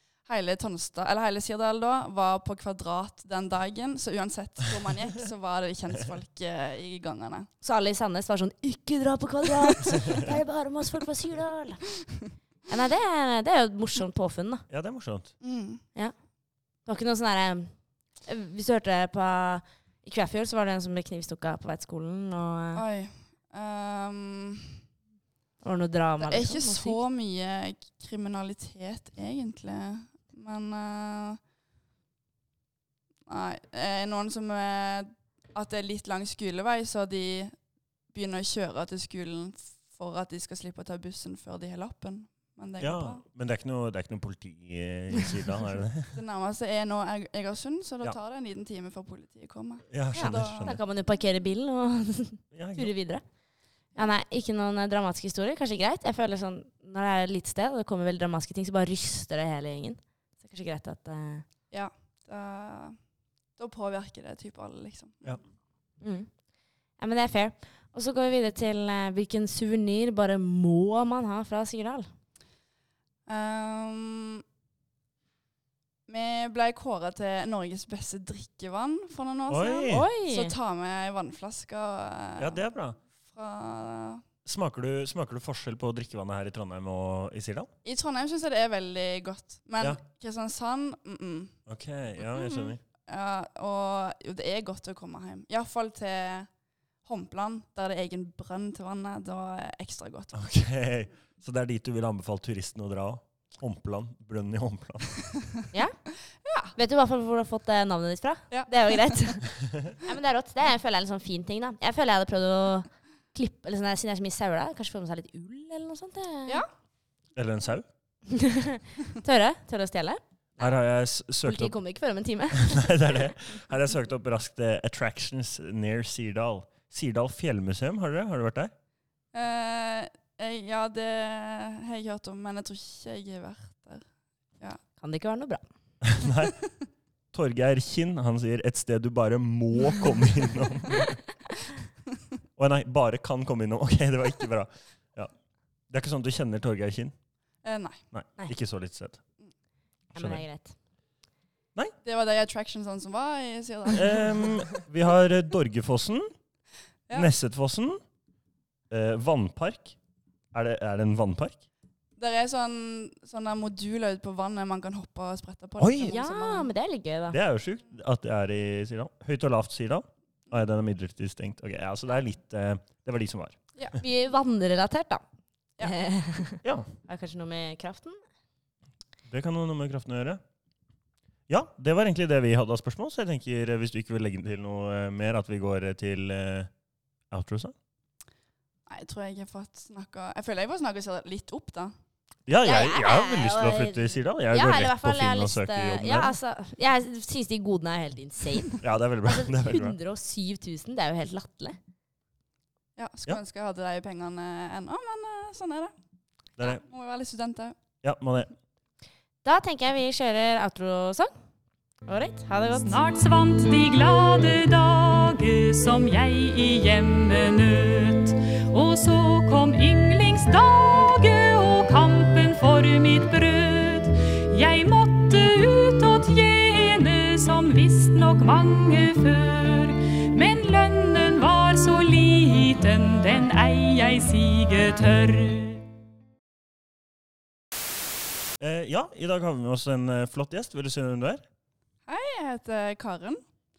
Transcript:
hele Tonstad, eller hele Sirdal da, var på kvadrat den dagen. Så uansett hvor man gikk, så var det kjentfolk eh, i gangene. Så alle i Sandnes var sånn 'Ikke dra på Kvadrat! Det er bare masse folk fra Sirdal!' Ja, Nei, det er, det er jo et morsomt påfunn, da. Ja, det er morsomt. Mm. Det var ikke noe sånn derre Hvis du hørte på I Kvæfjord, så var det en som ble knivstukket på vei til skolen, og eh, Oi. Um, det var noe drama. det er ikke liksom, og så sykt. mye kriminalitet, egentlig. Men eh, Nei. eh, Noen som eh, At det er litt lang skolevei, så de begynner å kjøre til skolen for at de skal slippe å ta bussen før de har lappen. Men det går Ja, bra. men det er ikke noe, det er ikke noe politi eh, i siden, er det det? Det nærmeste er nå Eg- Egersund, så da Ja. tar det en liten time før politiet kommer. Ja, Ja, da, skjønner. da skjønner. kan man jo parkere bilen og Ja, ikke ture videre. Ja, nei, Ikke noen eh, dramatiske historier. Kanskje greit. Jeg føler sånn, Når det er et lite sted og det kommer veldig dramatiske ting, så bare ryster det hele gjengen. Så det er kanskje greit at eh, Da, da påvirker det typ alle, liksom. Ja. Mm. Ja, men det er fair. Og så går vi videre til eh, hvilken suvenir bare må man ha fra Sirdal? Ehm, vi ble kåra til Norges beste drikkevann for noen år Oi. siden. Oi! Så ta med vannflasker eh, Ja, det er bra. fra Smaker du, smaker du forskjell på drikkevannet her i Trondheim og i Sirdal? I Trondheim syns jeg det er veldig godt, men Ja. Kristiansand mm -mm. Ok, ja, jeg skjønner. Mm. Ja, og jo, det er godt å komme hjem. Iallfall til Hompland, der det er egen brønn til vannet. Da er det ekstra godt. Ok, Så det er dit du vil anbefale turistene å dra? Hompeland. Brønnen i Hompeland. Vet du hva for, hvor du har fått eh, navnet ditt fra? Ja. Det er jo greit. ja, men det er rått. Det er- jeg føler jeg er en sånn fin ting. da. Jeg føler jeg hadde prøvd å klippe eller sånn, der, Siden det er så mye sauer der, kanskje få med seg litt ull eller noe sånt? eh. Ja. Eller en sau? tørre? Tørre å stjele? Her har jeg s- søkt Politiet opp kommer ikke før om en time. Nei, det er det. Her har jeg søkt opp raskt eh, 'Attractions near Sirdal'. Sirdal fjellmuseum, har dere? Har dere vært der? Eh, jeg, ja, det har jeg hørt om, men jeg tror ikke jeg har vært der. Kan det ikke være noe bra? Nei. Torgeir Kinn han sier 'et sted du bare må komme innom'. Å nei, bare kan komme innom. Ok, det var ikke bra. Ja. Det er ikke sånn at du kjenner Torgeir Kinn? Eh, nei. Nei, Nei. Ikke så lite sted. Ja, men det er greit. Det var de attractionsene som var i Sirdal. Em, vi har eh, Dorgefossen, Ja. Nessetfossen, eh, vannpark. Er det, er det en vannpark? Det er sånn, sånne moduler ute på vannet man kan hoppe og sprette på. Oi! liksom, Ja, som man- men det er litt gøy, da. Det er jo sjukt at det er i Sirdal. Høyt og lavt Sirdal. Nei, den er midlertidig stengt. Ok, ja, Så det er litt eh, Det var de som var. Mye vannrelatert, da. Ja. Ja. det er kanskje noe med kraften? Det kan noe med kraften å gjøre. Ja, det var egentlig det vi hadde av spørsmål, så jeg tenker eh, hvis du ikke vil legge til noe eh, mer, at vi går eh, til eh, outro-sang. Nei, jeg tror jeg har fått snakka Jeg føler jeg får snakka Sirdal litt opp, da. Ja, Ja, jeg, ja, jeg har veldig lyst til å og- flytte til Sirdal. Jeg Ja, eller går i rett hvert på fall, jeg har Finn og lyst, søker eh, jobb Ja, der. altså, jeg syns de godene er helt insane. Ja, det er veldig bra. Altså, Det er veldig bra. 107 000, det er jo helt latterlig. Ja, Skulle Ja. ønske jeg hadde de pengene ennå, men eh, sånn er det. Det er det. Må jo være litt student òg. Ja, må det. Da tenker jeg vi kjører outro-sang. Ålreit, ha det godt. Snart svant de glade dager som jeg i hjemmet nøt. Og så kom yndlingsdager og kampen for mitt brød. Jeg måtte ut og tjene som visstnok mange før. Men lønnen var så liten, den ei jeg sige tørr. Eh, ja, i dag har vi med oss en eh, flott gjest. Vil du si hvem du er? Jeg heter Karen,